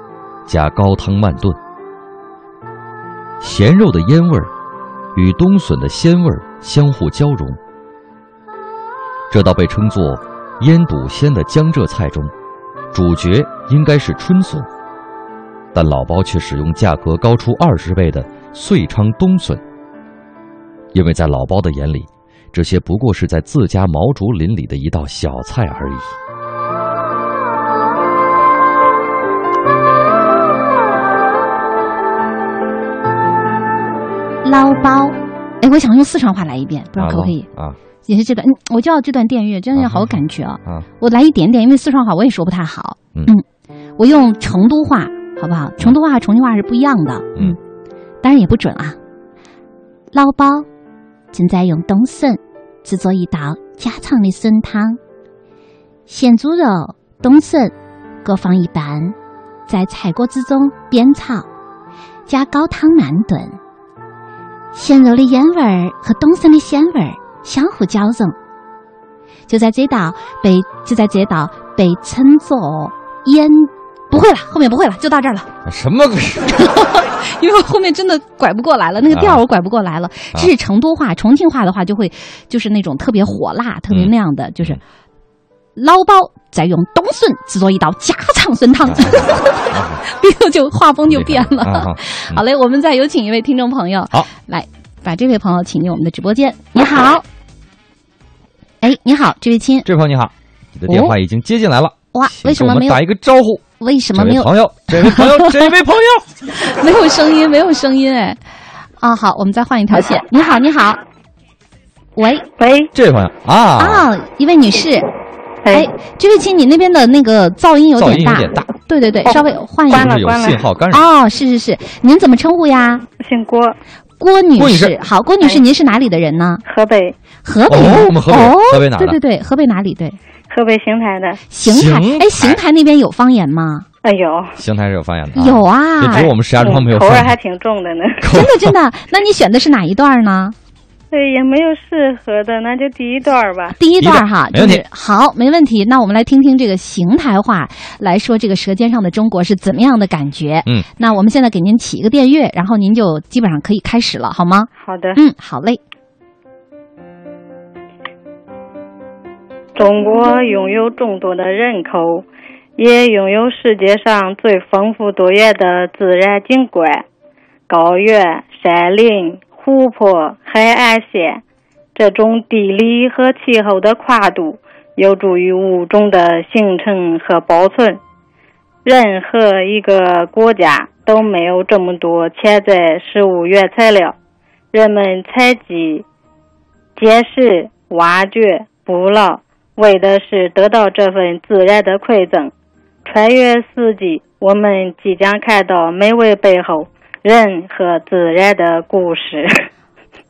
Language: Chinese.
加高汤慢炖。咸肉的烟味儿与冬笋的鲜味儿相互交融，这道被称作“腌笃鲜”的江浙菜中，主角应该是春笋。但老包却使用价格高出二十倍的遂昌冬笋，因为在老包的眼里，这些不过是在自家毛竹林里的一道小菜而已。捞包，哎，我想用四川话来一遍，不知道啊可不可以？啊也是这段，嗯，我就要这段电乐，真的啊好有好感觉啊！啊我来一点点，因为四川话我也说不太好。嗯我用成都话好不好？成都话和重庆话是不一样的。嗯，当然也不准啊。老包正在用冬笋制作一道家常的笋汤，咸猪肉、冬笋各放一半，在菜锅之中煸炒，加高汤慢炖。咸肉的烟味儿和冬笋的鲜味儿相互交融，就在这道被就在这道被称作烟，不会了，后面不会了，就到这儿了， 什么鬼？啊因为我后面真的拐不过来了，那个调儿我拐不过来了。啊这是成都话，重庆话的话就会就是那种特别火辣、特别那样的，就是捞包再用冬笋制作一道家常笋汤， 就就画风就变了。啊好嗯 好嘞，我们再有请一位听众朋友，好，来把这位朋友请进我们的直播间。你好，哎，你好，这位亲，这位朋友你好，你的电话已经接进来了，哇，请哦啊为什给么我没们有打？一个招呼？为什这么没位有朋友，这位 朋友，这位朋友，没有声音？没有声音哎！啊，好，我们再换一条线。你好，你好，喂喂，这位朋友啊，啊，一位女士，哎哎，，这位亲，你那边的那个噪音有噪点音有大，点大，对对对，稍微换一是下不哦关了是有关了信号干扰？哦，是是是，您怎么称呼呀？姓郭，郭女郭女士士，好，郭女士，哎您是哪里的人呢？河北河北哦的，我们河北哦河北哪儿对的对对，河北哪里？对，河北邢台的。邢台邢，哎，邢台那边有方言吗？哎呦，嗯邢台是有方言的，有，啊，也只有我们石家庄没有口方味言。还挺重的呢。 真的真的。那你选的是哪一段呢？对，也没有适合的，那就第一段儿吧。第一段哈，没问就题是好，没问题。那我们来听听这个邢台话来说这个《舌尖上的中国》是怎么样的感觉。嗯，那我们现在给您起一个电乐，然后您就基本上可以开始了，好吗？好的，嗯，好嘞。中国拥有众多的人口，也拥有世界上最丰富多元的自然景观，高原、山林、湖泊、海岸线，这种地理和气候的跨度有助于物种的形成和保存。任何一个国家都没有这么多潜在食物原材料，人们采集、结识、挖掘、捕捞，为的是得到这份自然的馈赠。穿越四季，我们即将看到美味背后人和自然的故事。